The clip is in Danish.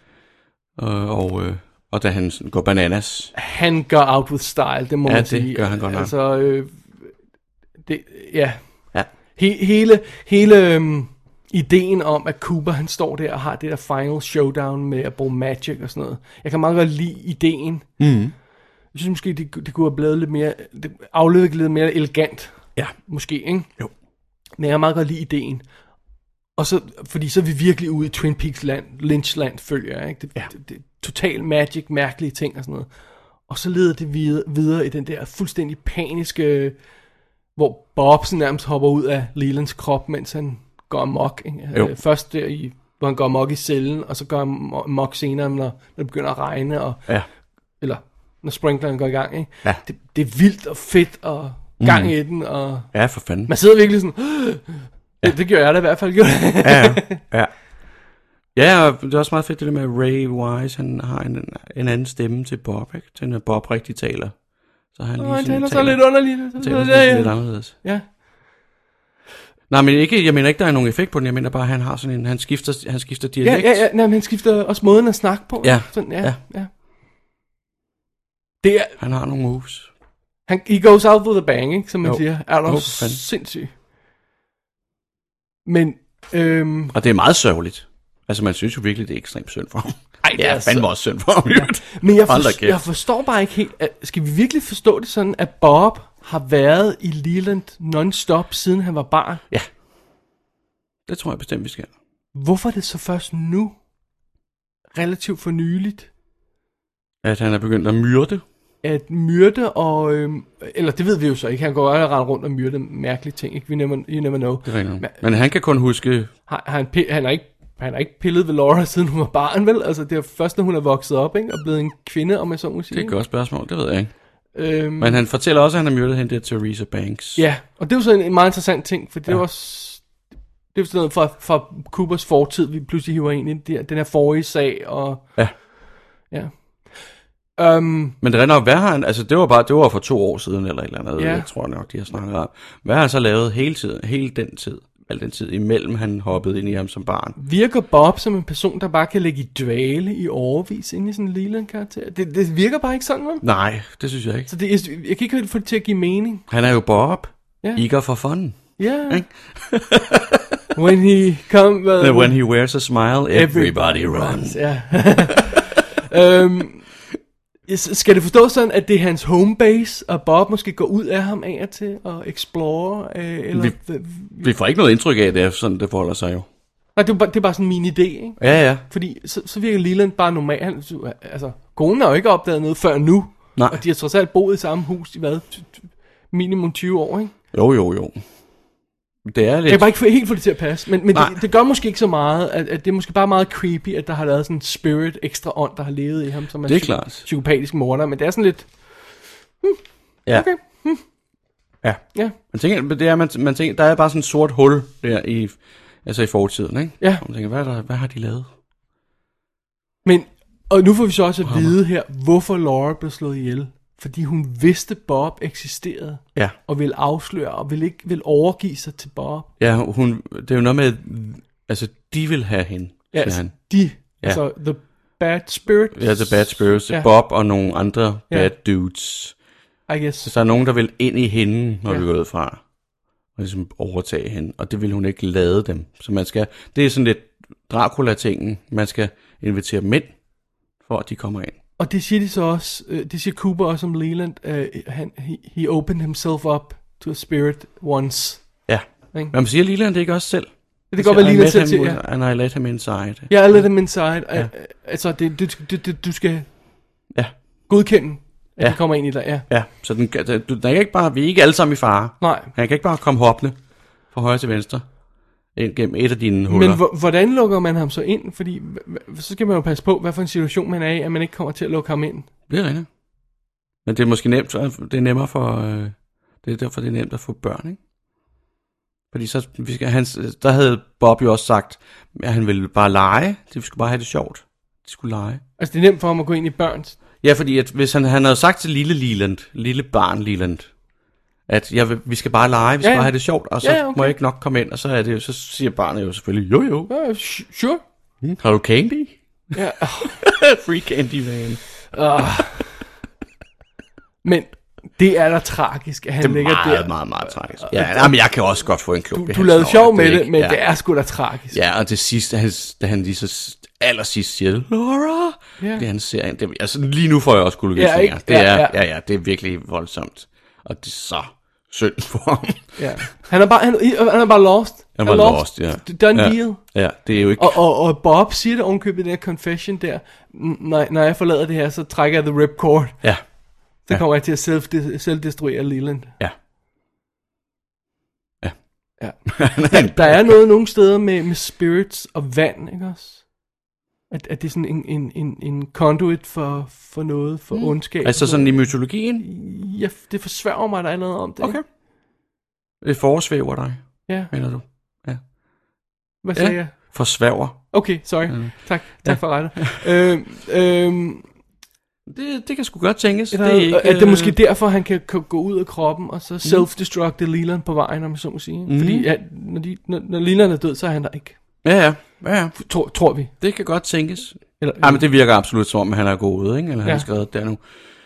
øh, og, øh, og da han sådan går bananas. Han går out with style, det må Ja, man det sige. gør han godt nok. Altså, øh, det, ja. Ja. He, hele, hele øhm, ideen om, at Cooper han står der og har det der final showdown med at bruge magic og sådan noget. Jeg kan meget godt lide ideen. Mm. Jeg synes måske, det, det kunne have blevet lidt mere, det, afledt lidt mere elegant. Ja. Måske, ikke? Jo. Men jeg kan meget godt lide ideen. Og så, fordi så er vi virkelig ude i Twin Peaks land, Lynch land, følger jeg, ikke? Det, ja. det, det, total magic, mærkelige ting og sådan noget. Og så leder det videre, videre i den der fuldstændig paniske, hvor Bob sådan nærmest hopper ud af Lelands krop, mens han går amok. Ikke? Jo. Øh, Først der i, hvor han går amok i cellen, og så går han amok senere, når, når det begynder at regne, og, Ja. eller når sprinkleren går i gang. Ikke? Ja. Mm. Det, det er vildt og fedt, og gang i den, og Ja, for fanden. man sidder virkelig sådan, ja. det, det gjorde jeg da i hvert fald. Gjorde jeg. Ja, ja. Ja, og det er også meget fedt det der med at Ray Wise, han har en, en anden stemme til Bob, ikke? Til når Bob rigtig taler. Så har han lige Nå, han sådan, taler så lidt underligt. Så, taler ja, sådan lidt ja. anderledes. ja. Nej, men ikke, jeg mener ikke, der er nogen effekt på den. Jeg mener bare, han har sådan en, han skifter, han skifter Ja, dialekt. ja, ja. Nej, men han skifter også måden at snakke på. Ja, Sådan, ja, ja. ja. ja. Det er, Han har nogle moves. han, he goes out with a bang, ikke, som man Jo. jo. siger. Er Jo, du for fanden. sindssyg? Men, øhm, Og det er meget sørgeligt. Altså, man synes jo virkelig, det er ekstremt synd for ham. Ej, det er er så- fandme også synd for ham. Ja. men jeg, Hold da for, kæft. jeg forstår bare ikke helt, at, skal vi virkelig forstå det sådan, at Bob har været i Leland non-stop, siden han var barn? Det tror jeg bestemt, vi skal. Hvorfor er det så først nu, relativt for nyligt, At han er begyndt at myrde. at myrde og... Øhm, eller det ved vi jo så ikke. Han går jo rende rundt og myrde mærkelige ting. Ikke? We never, you never know. Det er rigtigt. nok. Men han kan kun huske... Har, har han, pi- han, har ikke, han har ikke pillet ved Laura, siden hun var barn, vel? Altså, det er først, når hun er vokset op, ikke? Og blevet en kvinde, om man så må sige. Det er et godt spørgsmål, det ved jeg ikke. ikke? Øhm, Men han fortæller også, at han har myrdet hende der Theresa Banks. Ja, og det er jo så en, en meget interessant ting, for det er jo også... Det er sådan noget fra, fra Coopers fortid, vi pludselig hiver ind i den her- den her forrige sag, og... Ja. Ja. Um, Men det er nok, hvad har han, altså det var bare, det var for to år siden eller et eller andet, Ja. ja. jeg tror nok, de har snakket om. Hvad har han så lavet hele tiden, hele den tid, al den tid imellem han hoppede ind i ham som barn? virker Bob som en person, der bare kan ligge i dvale i overvis inde i sådan en lille karakter? Det, det virker bare ikke sådan, vel? Nej, det synes jeg ikke. Så det, er- jeg kan ikke helt få det til at give mening. Han er jo Bob. Ja. Ja. Igor for fun. Ja. Yeah. when he come... Uh, And when he wears a smile, everybody, Everybody runs. Ja. øhm, ja, s- skal det forstås sådan, at det er hans homebase, og Bob måske går ud af ham af og til og explore? Øh, eller Vi- vi... Vi får ikke noget indtryk af, at det er sådan, det forholder sig jo. Nej, det er, bare, det er bare sådan min idé, ikke? Ja, ja. Fordi så, så virker Leland bare normal. Han, altså, konen har jo ikke opdaget noget før nu. Nej. Og de har trods alt boet i samme hus i hvad? T- t- Minimum 20 år, ikke? Jo, jo, jo. Det er Jeg kan lidt... bare ikke få- helt få det til at passe, men, men Nej. det, det, gør måske ikke så meget, at, at, det er måske bare meget creepy, at der har været sådan en spirit ekstra ånd, der har levet i ham, som er, Det er psy- klart. psykopatisk morder, men det er sådan lidt, Ja. okay. Hm. Ja. ja, Man tænker, men det er, man, man tænker, der er bare sådan et sort hul der i, altså i fortiden, ikke? Ja. Og man tænker, hvad, er der, hvad har de lavet? men, og nu får vi så også at vide her, hvorfor Laura blev slået ihjel, fordi hun vidste Bob eksisterede, Ja. og ville afsløre, og ville ikke ville overgive sig til Bob, Ja, hun, det er jo noget med, altså, de vil have hende, ja, ja, siger altså, han. de, ja. Ja. altså the bad spirit, Ja, The Bad Spirits, Ja. ja. Bob og nogle andre Ja. ja. bad dudes. I guess, Så der er nogen, der vil ind i hende, når Ja. ja. vi går ud fra. Og ligesom overtage hende. Og det vil hun ikke lade dem. Så man skal, det er sådan lidt Dracula-tingen. Man skal invitere mænd, for at de kommer ind. Og det siger de så også, øh, det siger Cooper også om Leland, øh, han, he, he opened himself up to a spirit once. Ja. Ikke? Men man siger Leland det ikke også selv? Det kan godt være, Leland selv siger, ja. ja. And I let him inside. Ja, I let him inside. Ja. Altså, det, det, det, det, du skal Ja. godkende, at ja. Ja. de kommer ind i dig. Ja. ja. Så den, den, den kan ikke bare, vi er ikke alle sammen i fare. Nej. Han kan ikke bare komme hoppende fra højre til venstre. Ind gennem et af dine huller. Men hvor- hvordan lukker man ham så ind? Fordi h- h- så skal man jo passe på, hvad for en situation man er i, at man ikke kommer til at lukke ham ind. Det er rigtigt. Men det er måske nemt, det er nemmere for, øh, det er derfor, det er nemt at få børn, ikke? Fordi så, vi skal, han, der havde Bob jo også sagt, at han ville bare lege, de skulle bare have det sjovt. De skulle lege. Altså, det er nemt for ham at gå ind i børns. Ja, fordi at hvis han, han havde sagt til lille Leland, lille barn Leland, at jeg vil, vi skal bare lege, vi skal Ja, ja. ja, bare have det sjovt, og så Ja, ja, okay. må jeg ikke nok komme ind, og så, er det, jo- så siger barnet jo selvfølgelig, jo jo, Uh, sure. har du candy? Mm. Ja. Free candy van. Men det er da tragisk, at han Det er ligger meget, der. meget, meget tragisk. Ja, men jeg kan også godt få en klub Du, du lavede sjov med det, men det er sgu da tragisk. Ja, og til sidst, da han, da han lige så s- allersidst siger, Laura, Ja. ja. det han ser, det, altså lige nu får jeg også Ja, ikke? kuldegysninger. Ja, det er, Ja, ja, ja. ja. ja, det er virkelig voldsomt. Og det er så synd for ham. Ja. Han er bare, han, han er bare lost. Han var lost, ja. Done ja. deal. Ja, det er jo ikke... Og, og, og Bob siger det ovenkøbet i den her confession der. "N- Når, når jeg forlader det her, så trækker jeg the ripcord. Ja, Så ja. Ja. kommer jeg til at selv, selvdestruere Leland. ja. Ja. Ja. Han- Der er noget nogle steder med, med spirits og vand, ikke også? At, at det er sådan en, en, en, en conduit for, for noget, for mm. ondskab. Altså sådan i mytologien, Ja, det forsværger mig, der er noget om det. ikke? Okay. det foresvæver dig, Ja, mener du? hvad sagde ja. jeg? Forsvæver. Okay, sorry. Mm. Tak, tak ja. for retten. øhm, øhm, Det, det øh, kan sgu godt tænkes. Eller, det er, ikke, øh, er det måske derfor, han kan, kan gå ud af kroppen, og så self-destructe Leland på vejen, om jeg så må sige. Mm. Fordi ja, når, de, når, når Leland er død, så er han der ikke. Ja, ja. ja, ja. Tror, tror vi. Det kan godt tænkes. Eller, Ja, men det virker absolut som om, han er gået, ikke? Eller han Ja. ja. har skrevet der nu.